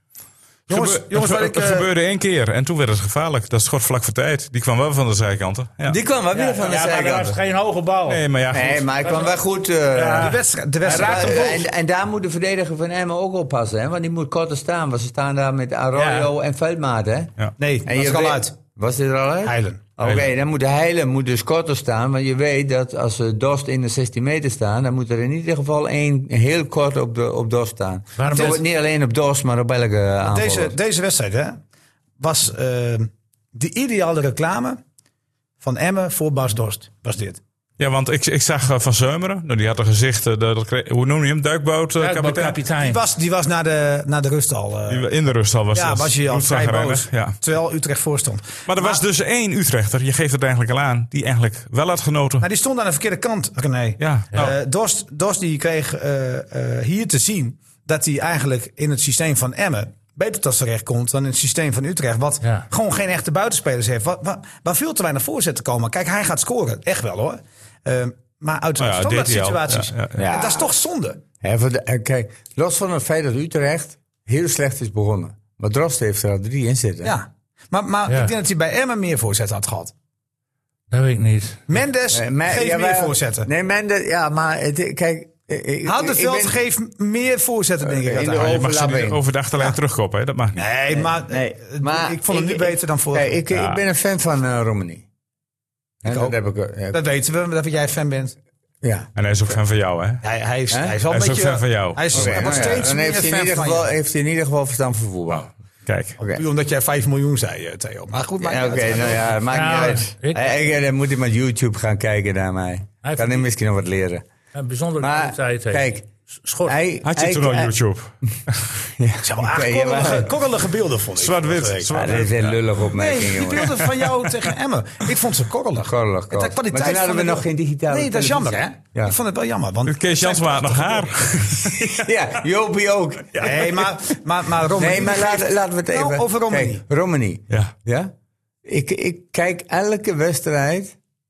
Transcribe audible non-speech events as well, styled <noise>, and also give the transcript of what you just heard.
jongens, Gebe- jongens, het, wat ik... ge- het eh, gebeurde één keer en toen werd het gevaarlijk. Dat is schot vlak voor tijd. Die kwam wel van de zijkanten. Ja. Die kwam wel weer van de ja, maar dat zijkant. was geen hoge bal. Nee, maar ja, goed. Nee, maar hij kwam wel goed. eh, de wedstrijd, de wedstrijd eh, en, en daar moet de verdediger van Emmen ook op passen. Hè? Want die moet korter staan. Want ze staan daar met Arroyo en Veldmaat. Hè? Ja. Nee, En dat is er al weet- uit. Was dit er al uit? Heilen. Oké, dan moet de Heilen moet dus korter staan. Want je weet dat als ze Dost in de 16 meter staan... dan moet er in ieder geval één heel kort op, de, op Dost staan. Waarom Zo, dit- niet alleen op Dost, maar op elke eh, aanval. Deze, deze wedstrijd hè, was eh, de ideale reclame van Emmen voor Bas Dorst. Was dit. Ja, want ik, ik zag eh, Van Zeumeren. Nou, die had een gezicht, eh, dat, dat kreeg- hoe noem je hem? Duikboot, eh, Duikbal kapitein. Die kapitein. was, die was na, de, na de rust al. eh, Die- In de rust al was ja, dat. was je al vrij Bloedzagrijnig, boos. Ja. Terwijl Utrecht voor stond. Maar er was dus één Utrechter, je geeft het eigenlijk al aan, die eigenlijk wel had genoten. Nou, die stond aan de verkeerde kant, René. Ja, nou, Eh, Dorst, Dorst die kreeg eh, eh, hier te zien dat hij eigenlijk in het systeem van Emmen beter tot zijn recht komt dan in het systeem van Utrecht. Wat Ja. gewoon geen echte buitenspelers heeft. Wat, wat, waar veel te weinig voorzetten komen. Kijk, hij gaat scoren. Echt wel hoor. Eh, maar uit Nou ja, standaard dit hij al. situaties. Ja, ja, ja. En Dat is toch zonde. Hè, voor de- eh, kijk, los van het feit dat Utrecht heel slecht is begonnen. Maar Dost heeft er al drie in zitten. Ja. Maar, maar Ja. ik denk dat hij bij Emmen meer voorzetten had gehad. Dat weet ik niet. Mendes, Eh, maar- geef ja, meer maar- voorzetten. Nee, Mendes, ja, maar het, kijk... eh, ik- Houd het ik veld, ben- geef meer voorzetten, denk ik. in de uiteindelijk. je mag ze overlap niet heen. over de achterlijn terugkoppen, hè? dat mag niet. Nee, maar, Nee, eh, maar ik vond hem nu beter dan vorig Kijk, ik, Ja. ik ben een fan van eh Romani. En dat ook. heb ik... eh, Dat weten we, dat jij fan bent. Ja. En hij is ook fan van jou, hè? Hij, hij, is, Hè? hij is wel Hij een is ook beetje... fan van jou. Hij is Oké, hij wordt nou ja, steeds dan meer heeft hij, in fan ieder van geval, je. heeft hij in ieder geval verstand voor voetbal. Kijk. Oké. Puur omdat jij 5 miljoen zei, eh, Theo. Maar goed, maakt Ja, niet Oké, uit. nou ja, maakt Nou, niet uit. ik- Hij- hij- dan moet hij met YouTube gaan kijken naar mij. Hij kan hij verdient- misschien nog wat leren. Een bijzondere Maar, kwaliteit heeft. kijk. Schot. Hij, Had je hij- toen al hij- YouTube? Zeg maar, acht Oké, ja, maar- korrelige, korrelige beelden vond ik. Zwart-wit. vorige week. zwart-wit. Ja, dit is een lullige opmerking, Nee, die jongen. beelden van jou <laughs> tegen Emmen. Ik vond ze korrelig. Korrelig, En De korrelig. kwaliteit Maar toen vond hadden we ik wel- nog geen digitale Nee, dat is televisie. jammer, hè? Ja. Ik vond het wel jammer. Want Kees Jansma had nog <laughs> haar. Ja, Jopie ook. Nee, maar, maar, maar Romani... Nee, maar laat- laten we het even... Nou, over Romani. Kijk, Romani. Ja. Ja? Ik, ik kijk elke wedstrijd